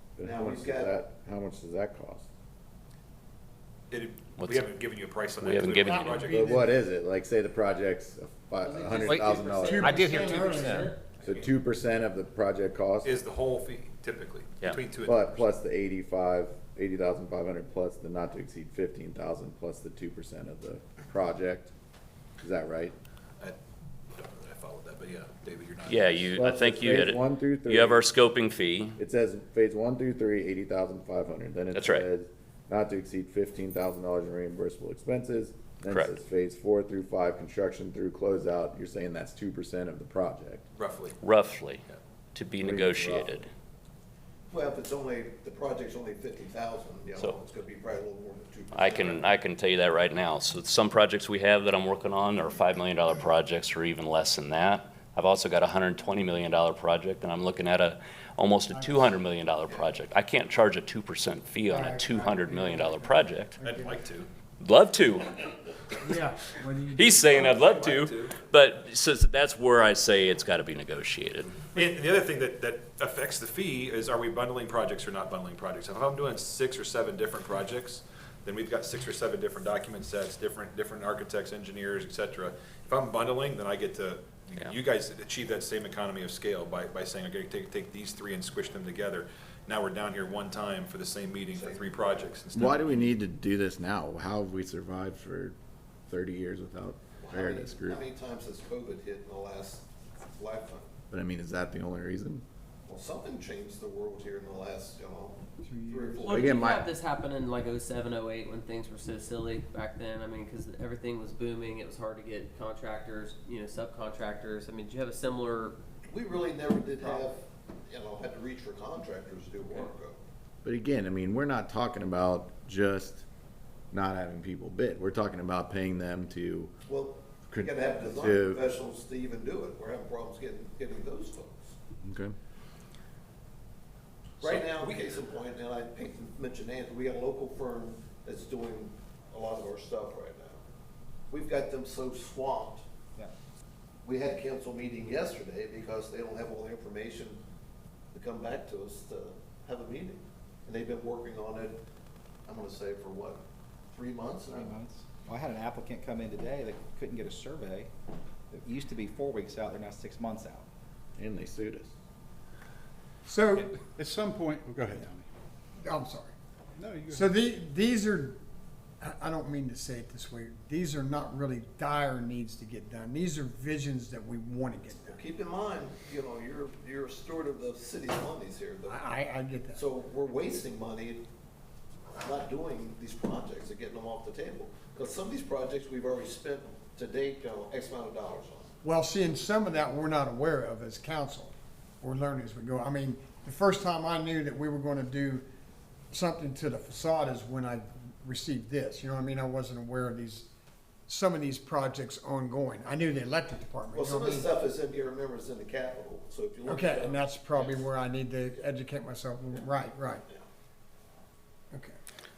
But Now how we've much does got- that, how much does that cost? It, we What's- haven't given you a price on that. We haven't 'cause given haven't you project- But what is it? Like, say the project's a fi- a hundred thousand dollars. I did hear 2%. So two percent of the project cost, Is the whole fee typically, Yeah. between two and. but plus the eighty-five, eighty thousand five hundred plus the not to exceed fifteen thousand plus the two percent of the project. Is that right? I don't know that I followed that, but yeah, David, you're not. Yeah, you, I Well, think it's you hit phase it. one through three. You have our scoping fee, It says phase one through three, eighty thousand five hundred, then it That's right. says not to exceed fifteen thousand dollars in reimbursable expenses. Then it Correct. says phase four through five, construction through closeout, you're saying that's two percent of the project. Roughly. roughly, to be Three, negotiated. Well, if it's only, the project's only fifty thousand, you So- know, it's gonna be probably a little more than two percent. I can, I can tell you that right now. So some projects we have that I'm working on are five million dollar projects or even less than that. I've also got a hundred and twenty million dollar project and I'm looking at a, almost a two hundred million dollar project. I can't charge a two percent fee on a two hundred million dollar project. I'd like to. Love to. Yeah. when you- He's saying I'd love I'd like to. to, but so that's where I say it's gotta be negotiated. And the other thing that, that affects the fee is are we bundling projects or not bundling projects? If I'm doing six or seven different projects, then we've got six or seven different document sets, different, different architects, engineers, et cetera. If I'm bundling, then I get to, Yeah. you guys achieve that same economy of scale by, by saying, okay, take, take these three and squish them together. Now we're down here one time for the same meeting for three projects instead. Why do we need to do this now? How have we survived for thirty years without Well, how many- fairness group? How many times has COVID hit in the last lifetime? But I mean, is that the only reason? Well, something changed the world here in the last, you know, Two three or Well, four. Again, did my- have this happen in like 07, 08 when things were so silly back then? I mean, because everything was booming, it was hard to get contractors, you know, subcontractors. I mean, did you have a similar? We really never did have, you know, had to reach for contractors to do work. But again, I mean, we're not talking about just not having people bid. We're talking about paying them to, Well, you Could- gotta have design to- professionals to even do it. We're having problems getting, getting those folks. okay? Right now, case in point, and I think you mentioned Anthony, we got a local firm that's doing a lot of our stuff right now. We've got them so swamped. We had a council meeting yesterday because they don't have all the information to come back to us to have a meeting. And they've been working on it, I'm gonna say for what, three months? three months. Well, I had an applicant come in today that couldn't get a survey. It used to be four weeks out, they're now six months out. And they sued us. So at some point, well, go ahead, Tommy. I'm sorry. No, you go So the, these are, I- I don't mean to say it this way, these are not really dire needs to get done. These are visions that we want to get done. Keep in mind, you know, you're, you're a steward of the city's monies here. though. I, I- I get that. So we're wasting money not doing these projects and getting them off the table. Because some of these projects, we've already spent to date, you know, X amount of dollars on. Well, seeing some of that we're not aware of as council. We're learning as we go. I mean, the first time I knew that we were going to do something to the facade is when I received this. You know what I mean? I wasn't aware of these, some of these projects ongoing. I knew the electric department. Well, you some know what I of the mean? stuff is in here, remember, it's in the capital, so if you look. Okay, at and that- that's probably where I need to educate myself. Right, right. Okay.